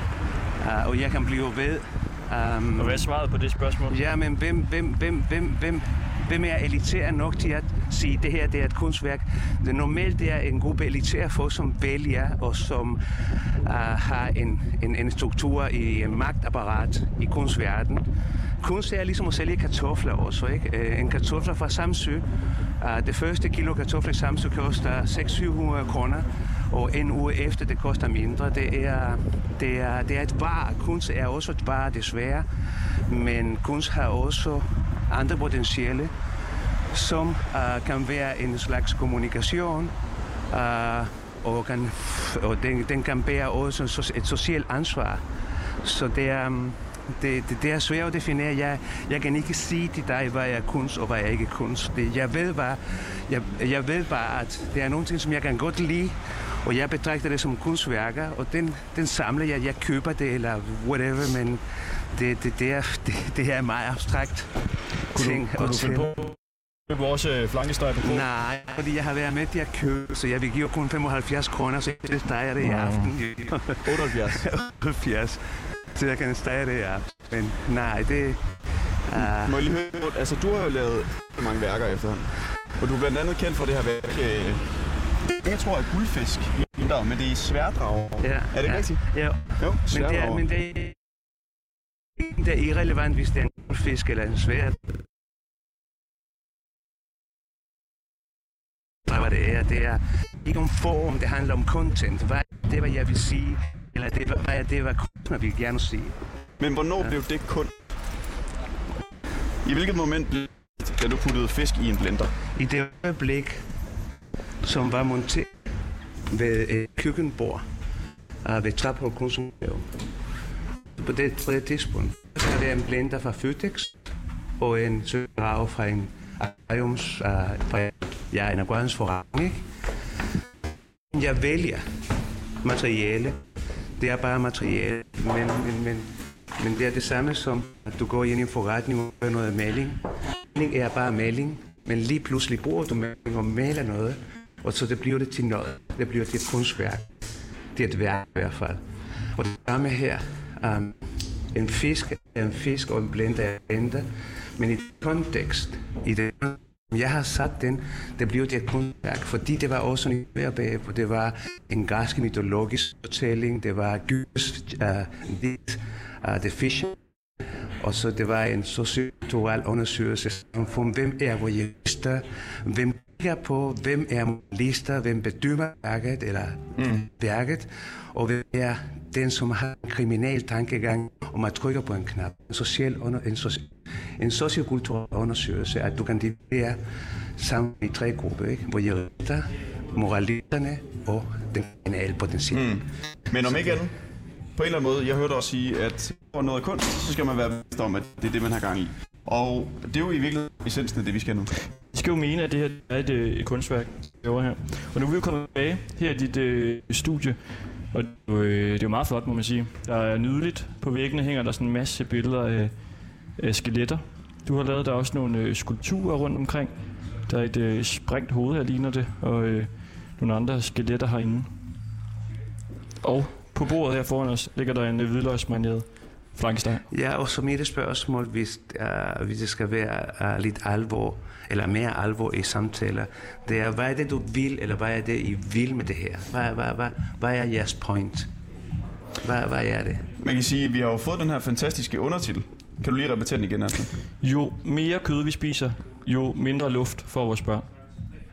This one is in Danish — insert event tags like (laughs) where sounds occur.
Uh, og jeg kan blive ved. Um, Og hvad er svaret på det spørgsmål? Ja, men hvem, hvem, hvem, hvem, hvem, hvem er elitær nok til at sige, at det her det er et kunstværk? Det normalt det er en gruppe elitære folk, som vælger og som uh, har en, en, en struktur i en magtapparat i kunstverdenen kunst er ligesom at sælge kartofler også, ikke? Øh, En kartofler fra Samsø, øh, det første kilo kartofler i Samsø koster 600-700 kroner, og en uge efter det koster mindre. Det er, det er, det er et var. Kunst er også et var, desværre. Men kunst har også andre potentiale, som uh, kan være en slags kommunikation, uh, og, kan, og den, den kan bære også en soci- et socialt ansvar. Så det er, um, det, det, det er svært at definere. Jeg, jeg kan ikke sige til dig, hvad jeg er kunst og hvad jeg ikke er kunst. Det, jeg, ved bare, jeg, jeg ved bare, at det er nogle ting, som jeg kan godt lide, og jeg betragter det som kunstværker, og den, den samler jeg. Jeg køber det, eller whatever, men det, det, det, er, (laughs) det, det er meget abstrakt ting Kunne at du finde tænde. på købe vores øh, flankesteg på krogen? Nej, fordi jeg har været med til at købe, så jeg vil give kun 75 kroner, så jeg steger det i aften. (laughs) 78. 70. Så jeg kan stege det i aften. Men nej, det... Uh, Må jeg lige høre, altså du har jo lavet mange værker efterhånden. Og du er blandt andet kendt for det her værk, øh, jeg tror er guldfisk, mindre, men det er sværdrager. ja, Er det ja, rigtigt? Ja, Jo, men det er, sværdrager. men det er, det er irrelevant, hvis det er en fisk eller en svær. Hvad var det er, det er ikke om form, det handler om content. Hvad er det, hvad jeg vil sige? Eller det, hvad er det, hvad kunstner vil gerne sige? Men hvornår ja. blev det kun? I hvilket moment blev det, da du puttede fisk i en blender? I det øjeblik, som var monteret ved et køkkenbord og ved Trapholm Kunstmuseum. På det tredje tidspunkt var det en blender fra Føtex og en søgrave fra en akvariums, uh, fra ja, en akvariumsforretning. Ikke? Jeg vælger materiale. Det er bare materiale, men, men, men, men det er det samme som, at du går ind i en forretning og gør noget maling. Maling er bare maling, men lige pludselig bruger du maling og maler noget, og så det bliver det til noget. Det bliver til et kunstværk. Det er et værk i hvert fald. Og det samme her. Um, en fisk er en fisk, og en blender er en blender. Men i kontekst, i det jeg har sat den, det blev det et kunstværk, fordi det var også en mere bagpå. Det var en græsk mytologisk fortælling, det var Gyres uh, dit, uh, The Fish, og så det var en sociokulturel undersøgelse om, hvem er vores jurister, hvem kigger på, hvem er moralister, hvem bedømmer værket, eller mm. værket, og hvem er den, som har en kriminal tankegang, og man trykker på en knap. En, social under, en, soci, en sociokulturel undersøgelse, at du kan dividere sammen i tre grupper, ikke? hvor jurister, moralisterne og den kriminale potentiale. Mm. Men om ikke andet, på en eller anden måde, jeg hørte også sige, at for noget er kunst, så skal man være bevidst om, at det er det, man har gang i. Og det er jo i virkeligheden essensen af det, vi skal nu. Jeg skal jo mene, at det her er et, øh, et kunstværk, vi laver her. Og nu er vi jo kommet tilbage her i dit øh, studie, og det er jo, øh, det er jo meget flot, må man sige. Der er nydeligt. På væggene hænger der sådan en masse billeder af, af skeletter. Du har lavet der er også nogle øh, skulpturer rundt omkring. Der er et øh, sprængt hoved, her ligner det, og øh, nogle andre skeletter herinde. Og på bordet her foran os ligger der en øh, hvidløgsmarineret flankesteg. Ja, og som et spørgsmål, hvis, uh, hvis det skal være uh, lidt alvor, eller mere alvor i samtaler, det er, hvad er det, du vil, eller hvad er det, I vil med det her? Hvad, hvad, hvad, hvad er jeres point? Hvad, hvad er det? Man kan sige, at vi har jo fået den her fantastiske undertitel. Kan du lige repetere den igen, altså? Jo mere kød vi spiser, jo mindre luft får vores børn.